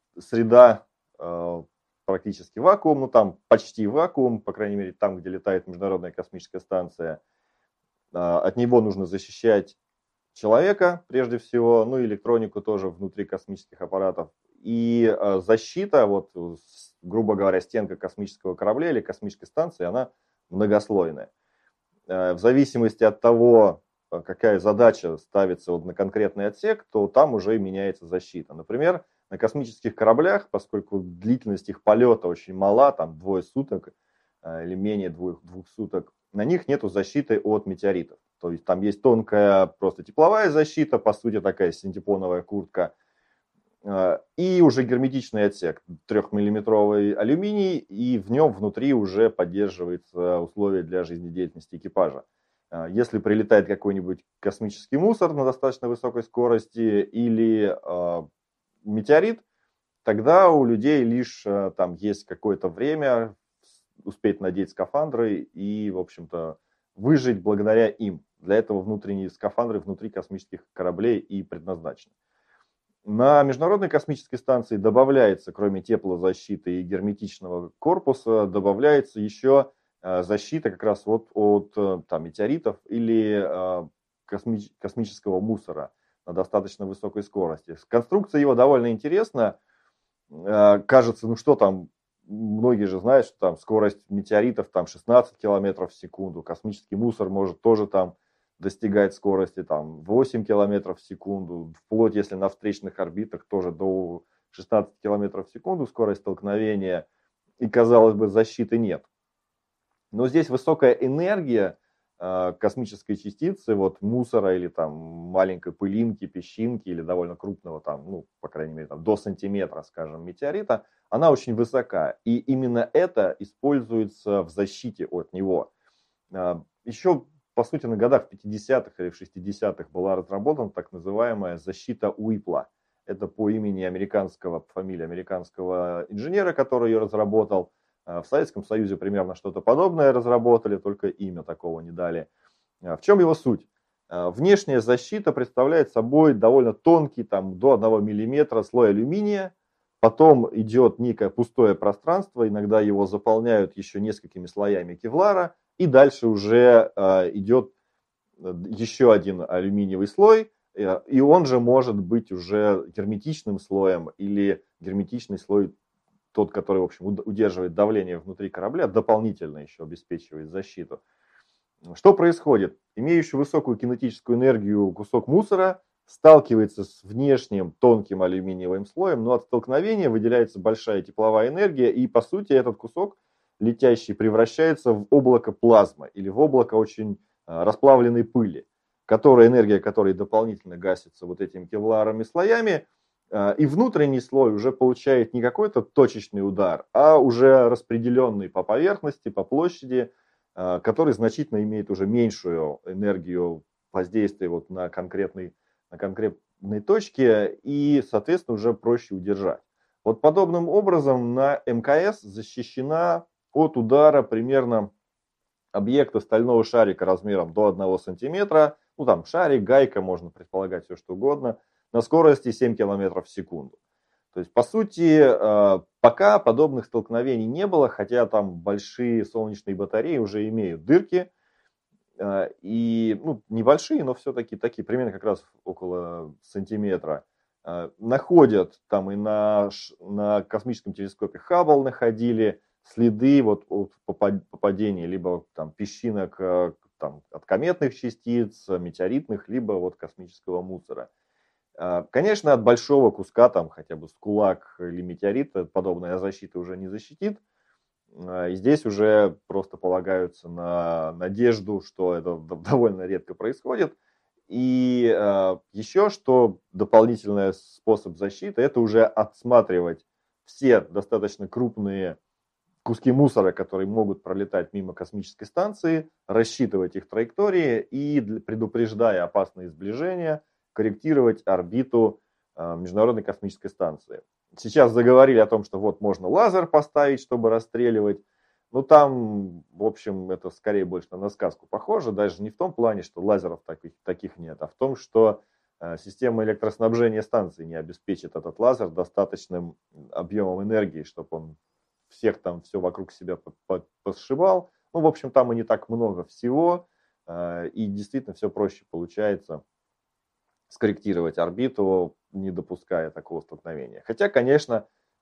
среда практически вакуум, ну там почти вакуум, по крайней мере там, где летает Международная космическая станция. От него нужно защищать человека прежде всего, ну и электронику тоже внутри космических аппаратов. И защита, вот, грубо говоря, стенка космического корабля или космической станции, она многослойная. В зависимости от того, какая задача ставится вот на конкретный отсек, то там уже меняется защита. Например, на космических кораблях, поскольку длительность их полета очень мала, там двое суток э, или менее двух, двух суток, на них нету защиты от метеоритов. То есть там есть тонкая просто тепловая защита, по сути такая синтепоновая куртка, э, и уже герметичный отсек, трехмиллиметровый алюминий, и в нем внутри уже поддерживаются условия для жизнедеятельности экипажа. Э, если прилетает какой-нибудь космический мусор на достаточно высокой скорости или метеорит, тогда у людей лишь э, там есть какое-то время успеть надеть скафандры и, в общем-то, выжить благодаря им. Для этого внутренние скафандры внутри космических кораблей и предназначены. На Международной космической станции добавляется, кроме теплозащиты и герметичного корпуса, добавляется еще э, защита как раз вот от э, там, метеоритов или космического мусора на достаточно высокой скорости. Конструкция его довольно интересна. Э, кажется, ну что там, многие же знают, что там скорость метеоритов там 16 километров в секунду. Космический мусор может тоже там достигать скорости там 8 километров в секунду. Вплоть, если на встречных орбитах, тоже до 16 километров в секунду скорость столкновения. И, казалось бы, защиты нет. Но здесь высокая энергия Э, космической частицы, вот мусора или там маленькой пылинки, песчинки или довольно крупного там, ну, по крайней мере, там, до сантиметра, скажем, метеорита, она очень высока. И именно это используется в защите от него. Э, Еще, по сути, на годах 50-х или в 60-х была разработана так называемая защита Уипла. Это по имени американского, по фамилии американского инженера, который ее разработал. Э, в Советском Союзе примерно что-то подобное разработали, только имя такого не дали. Э, в чем его суть? Э, внешняя защита представляет собой довольно тонкий, там, до 1 мм слой алюминия, потом идет некое пустое пространство, иногда его заполняют еще несколькими слоями кевлара, и дальше уже идет еще один алюминиевый слой, и он же может быть уже герметичным слоем или герметичный слой тот, который, в общем, удерживает давление внутри корабля, дополнительно еще обеспечивает защиту. Что происходит? Имеющий высокую кинетическую энергию кусок мусора сталкивается с внешним тонким алюминиевым слоем, но от столкновения выделяется большая тепловая энергия, и по сути этот кусок летящий превращается в облако плазмы или в облако очень а, расплавленной пыли, которая, энергия которой дополнительно гасится вот этими кевларами слоями, и внутренний слой уже получает не какой-то точечный удар, а уже распределенный по поверхности, по площади, а, который значительно имеет уже меньшую энергию воздействия вот на, конкретной, на конкретной точке и, соответственно, уже проще удержать. Вот подобным образом на МКС защищена от удара примерно объекта стального шарика размером до 1 сантиметра, ну там шарик, гайка, можно предполагать все что угодно – на скорости 7 км в секунду. То есть, по сути, э, пока подобных столкновений не было, хотя там большие солнечные батареи уже имеют дырки, э, и ну, небольшие, но все-таки такие, примерно как раз около сантиметра, э, находят там и на, на космическом телескопе Хаббл находили следы вот от попадения либо там песчинок там, от кометных частиц, метеоритных, либо вот космического мусора. А, конечно, от большого куска, там хотя бы с кулак или метеорит, подобная защита уже не защитит. А, и здесь уже просто полагаются на надежду, что это довольно редко происходит. И а, еще что дополнительный способ защиты, это уже отсматривать все достаточно крупные куски мусора, которые могут пролетать мимо космической станции, рассчитывать их траектории и, предупреждая опасные сближения, корректировать орбиту а, Международной космической станции. Сейчас заговорили о том, что вот можно лазер поставить, чтобы расстреливать. Ну, там, в общем, это скорее больше на сказку похоже. Даже не в том плане, что лазеров таких, таких нет, а в том, что э, система электроснабжения станции не обеспечит этот лазер достаточным объемом энергии, чтобы он всех там все вокруг себя посшивал. Ну, в общем, там и не так много всего, э, и действительно все проще получается скорректировать орбиту, не допуская такого столкновения. Хотя, конечно,